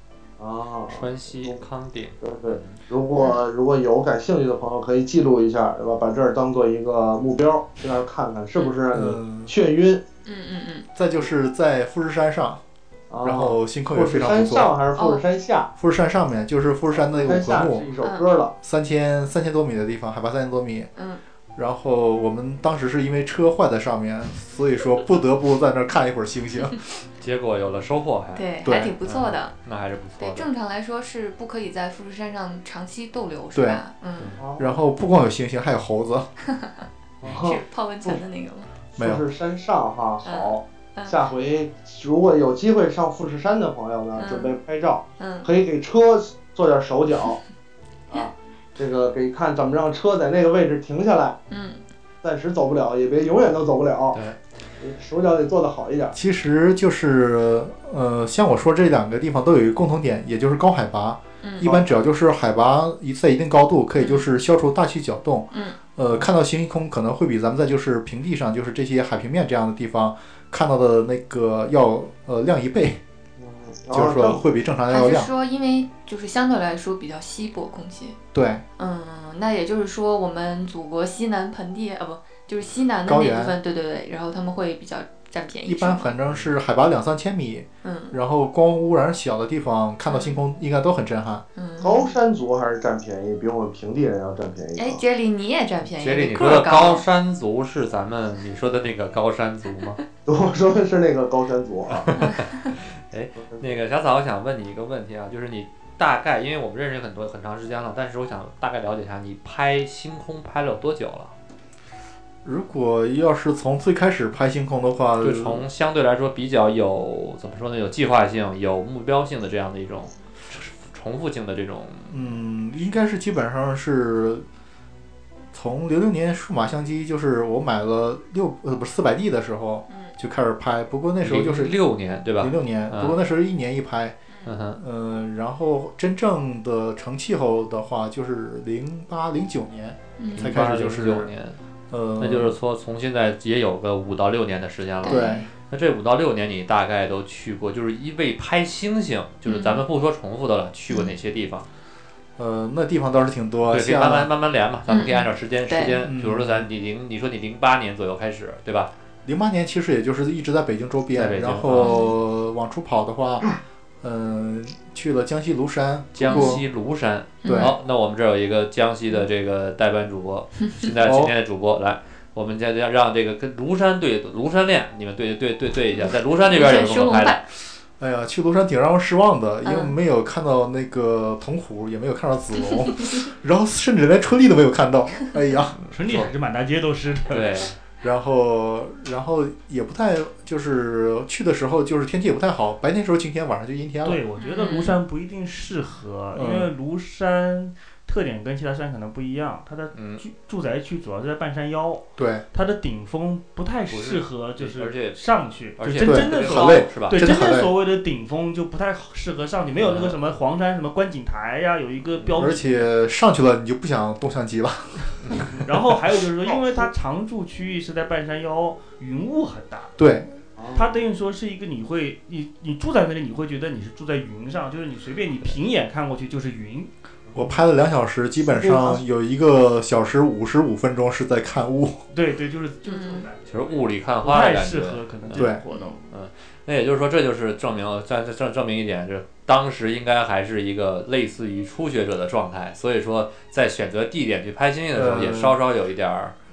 哦，啊，川西康定，对对。如果如果有感兴趣的朋友，可以记录一下，对吧？把这儿当做一个目标，去那儿看看是不是让你嗯，眩晕。嗯嗯嗯，再就是在富士山上，啊然后星空也富士非常山不错。上哦还是富士山下？富士山上面就是富士山的有山禾下木是，一首歌了。三千三千多米的地方，海拔三千多米。嗯。然后我们当时是因为车坏在上面，所以说不得不在那儿看一会儿星星。结果有了收哎获还，对，对还挺不错嗯的。那还是不对错，的。正常来说是不可以在富士山上长期逗留，是对吧？嗯，然后不光有星星，还有猴子。后嗯是泡温泉的那个吗？没有啊富士山上哈好，嗯下回如果有机会上富士山的朋友呢，嗯准备拍照，嗯，可以给车做点手 脚，啊，这个给看怎么让车在那个位置停下来，嗯，暂时走不了，也别永远都走不了，对，手脚得做得好一点，其实就是呃，像我说这两个地方都有一个共同点，也就是高海拔。嗯一般只要就是海拔一在一定高度，可以就是消除大气搅动。嗯。呃，看到星空可能会比咱们在就是平地上，就是这些海平面这样的地方看到的那个要呃亮一倍，嗯然就是后说正会比正常哦还要是亮。说，因为就是相对来说比较稀薄空气。对，嗯，那也就是说，我们祖国西南盆地啊，不就是西南的高那原部分，对对对，然后他们会比较占便宜。一般是吗反正是海拔两三千米，嗯然后光污染小的地方，看到星空应该都很震撼。嗯，高山族还是占便宜，比我们平地人要占便宜。啊哎，杰里你也占便宜，杰里，你你个说儿的高高，山族是咱们你说的那个高山族 吗？ 我说的是那个高山族啊，那个小草，我想问你一个问题啊，就是你大概，因为我们认识很多很长时间了，但是我想大概了解一下，你拍星空拍了有多久了？如果要是从最开始拍星空的话，就从相对来说比较有怎么说呢，有计划性、有目标性的这样的一种重复性的这种，嗯，应该是基本上是从零六年数码相机，就是我买了六呃不是四百 D 的时候嗯就开始拍，不过那时候就是六年对吧零？六年，嗯不过那时候一年一拍，嗯哼，嗯、然后真正的成气候的话就是零八零九年，嗯才开始就是六年，呃，那就是说从现在也有个五到六年的时间了。对，那这五到六年你大概都去过，就是因为拍星星，就是咱们不说重复的了，去过哪些地方？呃，那地方倒是挺多，对，可以慢慢像慢慢连嘛，咱们可以按照时间、对时间，嗯比如说咱你零，你说你零八年左右开始，对吧？零八年其实也就是一直在北京周在边，北京啊然后往出跑的话，嗯、去了江西庐山，江不过西庐山，对好，那我们这儿有一个江西的这个代班主播， 现在哦今天的主播来。我们再再让这个跟庐山对庐山恋，你们对对对对一下，在庐山这边有什么拍的？哎呀，去庐山挺让人失望的，因为嗯没有看到那个铜虎，也没有看到子龙，然后甚至连春丽都没有看到。哎呀，嗯纯丽还是满大街都是的。对，然后然后也不太就是去的时候就是天气也不太好，白天时候晴天，晚上就阴天了。对，我觉得庐山不一定适合，嗯因为庐山特点跟其他山可能不一样，它的嗯，居住宅区主要是在半山腰，对，它的顶峰不太适合就而且是上去，而就且真对真正很所累谓是吧？对真真的很正累所谓的顶峰就不太适合上去，没有那个什么黄山什么观景台呀，有一个标而且上去了你就不想动相机了。然后还有就是说，因为它常住区域是在半山腰，云雾很大，对，它等于说是一个你会你你住在那里，你会觉得你是住在云上，就是你随便你平眼看过去就是云。我拍了两小时，基本上有一个小时五十五分钟是在看雾。对对，就是就是这嗯种感觉，其实雾里看不花的太感适觉。合可能这对嗯种活动。那也就是说，这就是证明了，这这证证明一点，就是当时应该还是一个类似于初学者的状态，所以说在选择地点去拍星星的时候，呃也稍稍有一点儿